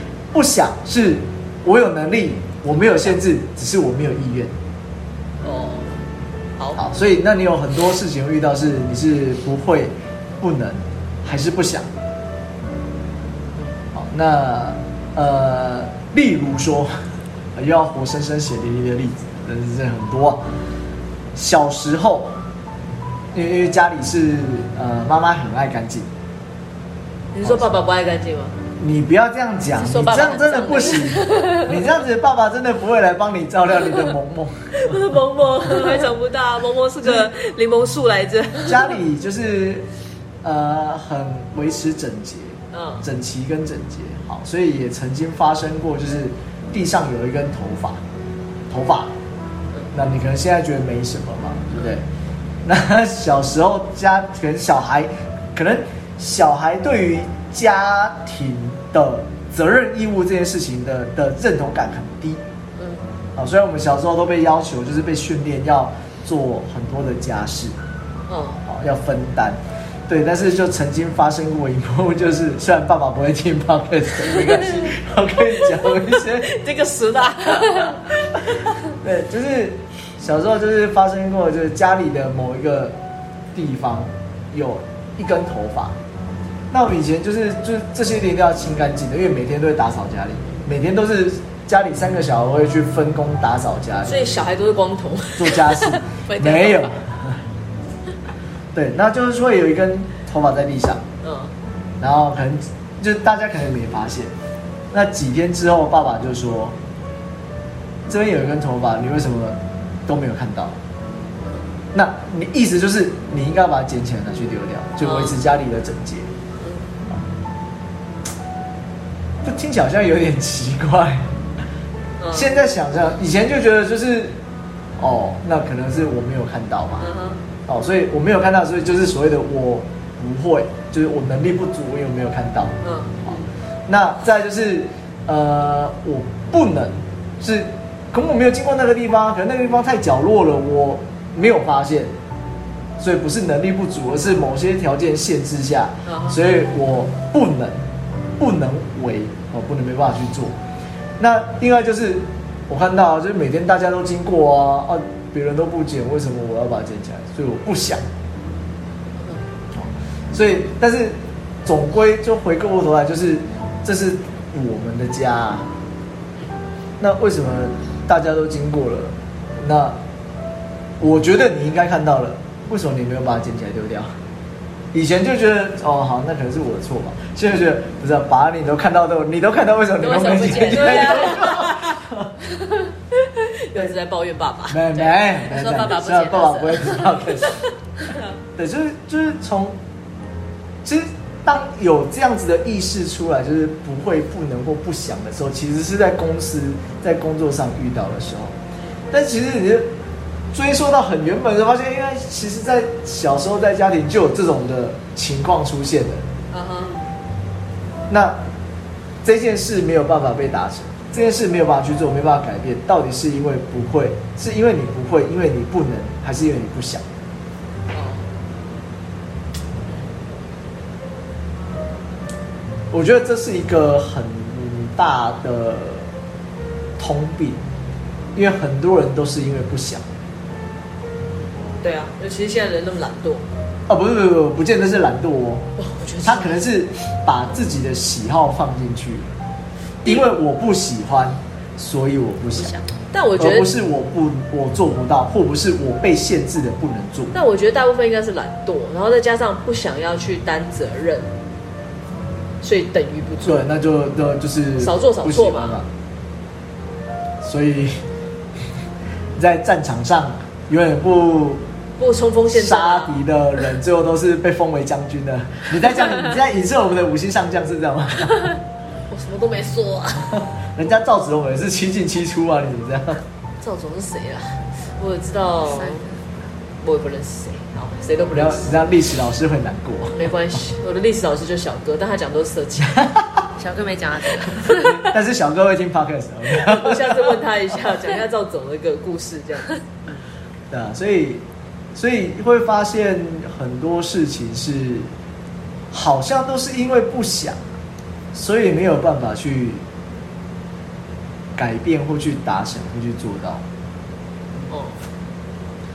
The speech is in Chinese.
不想是我有能力，我没有限制，只是我没有意愿。哦，好，好，所以那你有很多事情会遇到是你是不会、不能，还是不想。好，那呃，例如说， 又要活生生血淋淋的例子，但是真的很多啊、小时候，因为因为家里是呃妈妈很爱干净，你是说爸爸不爱干净吗？你不要这样讲，是你说爸这爸样真的不行， 你这样子爸爸真的不会来帮你照料你的萌萌。 萌萌还长不大，萌萌是个柠檬树来 着。 家里就是呃很维持整洁，嗯整齐跟整洁，好，所以也曾经发生过，就是地上有一根头发，头发，那你可能现在觉得没什么嘛，对不对？嗯 那小时候家可能小孩，可能小孩对于家庭的责任义务这件事情的的认同感很低，嗯，啊，虽然我们小时候都被要求，就是被训练要做很多的家事，哦，哦，要分担。对，但是就曾经发生过一幕，就是虽然爸爸不会听 podcast，没关系，我跟你讲一 些。这个死的。对，就是小时候就是发生过，就是家里的某一个地方有一根头发。那我以前就是就是这些一定要清干净的，因为每天都会打扫家里，每天都是家里三个小孩会去分工打扫家里。所以小孩都是光头。做家事会，掉头发没有。 对，那就是说有一根头发在地上， 嗯，然后可能就大家可能没发现。那几天之后，爸爸就说：“这边有一根头发，你为什么都没有看到？”那你意思就是你应该把它捡起来拿去丢掉，就维持家里的整洁。这听起来好像有点奇怪。嗯现在想想，以前就觉得就是，哦，那可能是我没有看到嘛，嗯哼，哦，所以我没有看到，所以就是所谓的我不会，就是我能力不足，我有没有看到？嗯，那再来就是，呃，我不能，是，可我没有经过那个地方，可能那个地方太角落了，我没有发现，所以不是能力不足，而是某些条件限制下啊，所以我不能不能为哦，不能没办法去做。那另外就是我看到就是每天大家都经过啊啊，别人都不捡，为什么我要把它捡起来？所以我不想。哦所以，但是总归就回过头来，就是这是我们的家、啊。那为什么大家都经过了？那我觉得你应该看到了，为什么你没有把它捡起来丢掉？以前就觉得哦好，那可能是我的错吧。现在觉得不是、啊，把你都看到都，你都看到，为什么你都没 捡起对来啊 丢？，有一直在抱怨爸爸。没没啊没，说没爸爸不虽然捡爸爸垃圾不会知道，但是对，就是就是从，其实当有这样子的意识出来，就是不会、不能或不想的时候，其实是在公司、在工作上遇到的时候。但其实你就追溯到很原本的时候，发现因为其实，在小时候在家庭就有这种的情况出现的。啊哈，那这件事没有办法被达成，这件事没有办法去做，没办法改变，到底是因为不会，是因为你不会，因为你不能，还是因为你不想？哦，我觉得这是一个很大的通病，因为很多人都是因为不想。对啊，尤其是现在人那么懒惰，哦，不是不是不是，不见得是懒惰哦，哇，我觉得他可能是把自己的喜好放进去，因为我不喜欢，所以我不不想，想，但我觉而得不是我不我做不到，或不是我被限制的不能做。但我觉得大部分应该是懒惰，然后再加上不想要去担责任，所以等于不做对，。那就那就是少做少不喜欢错嘛嘛。所以你在战场上永远不不冲锋陷阵杀啊，敌的人，最后都是被封为将军的。你在这样，你在影射我们的五星上将是这样吗？ 我什么都没说啊。人家赵子龙也是七进七出啊，你怎么这样？赵总是谁啦？我也知道三，我也不认识谁，好，谁都不不要认识。让历史老师会难过。没关系，我的历史老师就是小哥，但他讲都是色情。 小哥没讲到这个，但是小哥会听 podcast，的我下次问他一下，讲一下赵总的一个故事，这样。 对啊，所以所以会发现很多事情是好像都是因为不想，所以没有办法去改变或去达成或去做到。哦，